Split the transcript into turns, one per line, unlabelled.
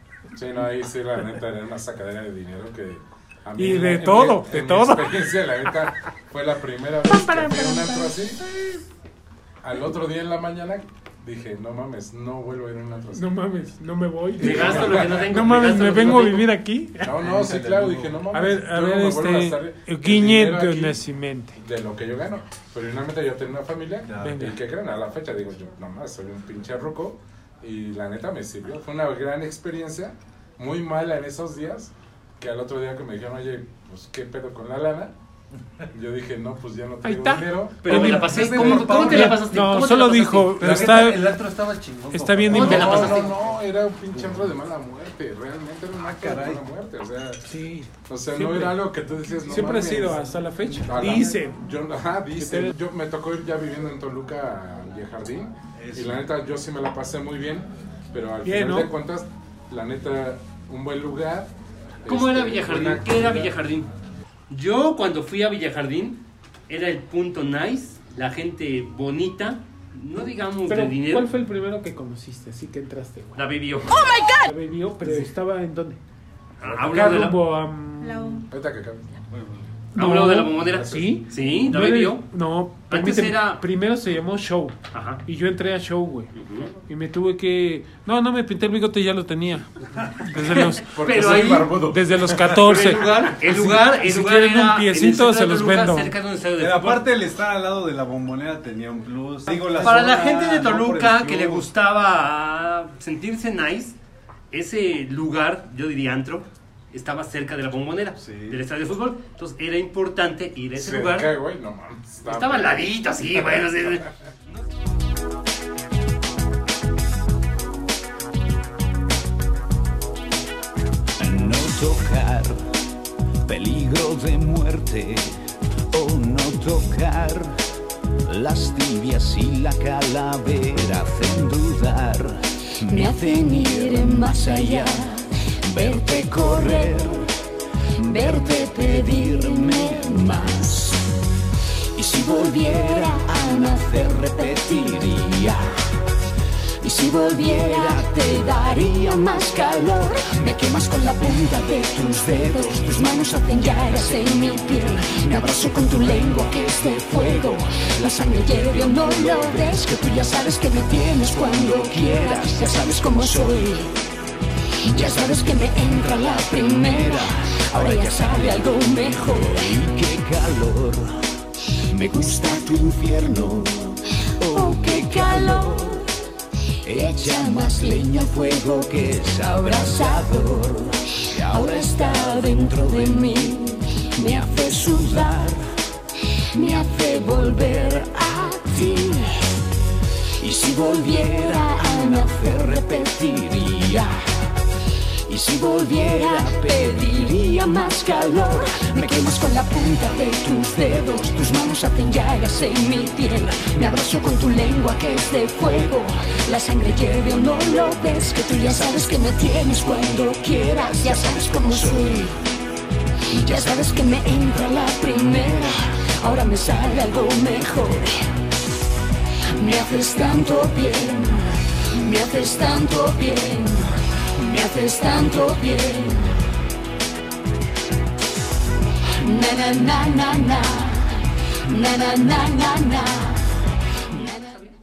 Sí, no, ahí sí, la neta, era una sacadera de dinero que... A
Y de
en mi-
todo, de
mi
todo.
experiencia, la neta, fue la primera vez que fui a un antro así. Al otro día en la mañana dije, no mames, no vuelvo a ir a un antro así.
No mames, no me voy.
Me gasto lo que no tengo.
No mames,
gasto
me
lo que
vengo
no
a
tengo.
vivir aquí.
No, no, sí, claro, dije, no mames.
A ver, a
yo no
ver,
me vuelvo
este.
gastar el
Guiñe
dinero
de
aquí
Nascimento.
De lo que yo gano. Pero finalmente yo tenía una familia.
Venga.
Y que crean, a la fecha digo yo, no más, soy un pinche ruco. Y la neta me sirvió. Fue una gran experiencia, muy mala en esos días. Que al otro día que me dijeron, oye, pues qué pedo con la lana. Yo dije, no, pues ya no
Ahí
tengo
está.
dinero.
Pero me la pasé.
Pero
¿Cómo,
mi-
cómo te la
no,
pasaste?
No,
¿Cómo te
solo
la pasaste?
dijo,
Pero
está,
neta, el antro estaba chingón.
está bien
No,
¿Cómo te la
no,
pasaste?
no, era un pinche antro de mala muerte. Realmente era un antro de
caray.
mala muerte. O sea,
Sí,
o sea no
Siempre.
era algo que tú decías, no
siempre ha
mames.
sido hasta la fecha.
A la-
Dicen.
Yo, ajá, dicen.
Que
Yo me tocó ir ya viviendo en Toluca a Jardín. Y la neta, yo sí me la pasé muy bien. Pero al
Bien,
final
¿no?
de cuentas, la neta, un buen lugar.
¿Cómo
este,
era Villajardín?
buena
¿Qué era
comida.
Villajardín? Yo cuando fui a Villajardín era el punto nice, la gente bonita, no digamos de
Pero,
dinero.
¿cuál fue el primero que conociste? Así que entraste, güey.
La vivió.
¡Ah!
La bebió, pero estaba en dónde?
Hablando de la...
Rumbo a, mm,
La U.
Ahorita que acabes.
¿A un lado de la bombonera?
¿Ah, Sí.
Sí,
No,
David
era-
vio.
no,
Antes
permíteme,
era-
primero se llamó Show.
Ajá.
Y yo entré a Show, güey.
Ujú.
Y me tuve que... No, no me pinté el bigote, ya lo tenía. Desde los,
Porque
Pero
soy
ahí-
barbudo.
desde los
Pero
14.
El lugar, el lugar, el
si
lugar
quieren un
era en el
piecito,
centro de
se los
Toluca,
vendo.
cerca de un estadio de
Pero
fútbol.
aparte el estar al lado de la bombonera tenía un plus. Digo, la
Para la
zona,
gente de
no por el
Toluca que
club.
le gustaba sentirse nice, ese lugar, yo diría antro, estaba cerca de la bombonera,
Sí.
del estadio de fútbol. Entonces era importante ir a ese
Se
lugar.
cae, güey, no mames. está-
Estaba al ladito, sí, bueno. sí, sí.
No tocar, peligro de muerte. O no tocar, las tibias y la calavera hacen dudar. Me hacen ir más allá, verte correr, verte pedirme más. Y si volviera a nacer, repetiría. Y si volviera te daría más calor Me quemas con la punta de tus dedos Tus manos hacen llagas en mi piel Me abrazo con tu lengua que es de fuego La sangre hierve, no lo ves Que tú ya sabes que me tienes cuando quieras Ya sabes cómo soy ya sabes que me entra la primera, ahora ya sabe algo mejor. Y qué calor, me gusta tu infierno. Oh, qué calor, echa más leña al fuego que es abrasador. Ahora está dentro de mí, me hace sudar, me hace volver a ti. Y si volviera a nacer repetiría. Y si volviera pediría más calor. Me quemas con la punta de tus dedos, tus manos hacen llagas en mi piel. Me abrazo con tu lengua que es de fuego. La sangre hierve o no lo ves, que tú ya sabes que me tienes cuando quieras. Ya sabes cómo soy. Ya sabes que me entra la primera. Ahora me sale algo mejor. Me haces tanto bien, me haces tanto bien, me haces tanto bien. Na na na na na, na na na na na. Na, na.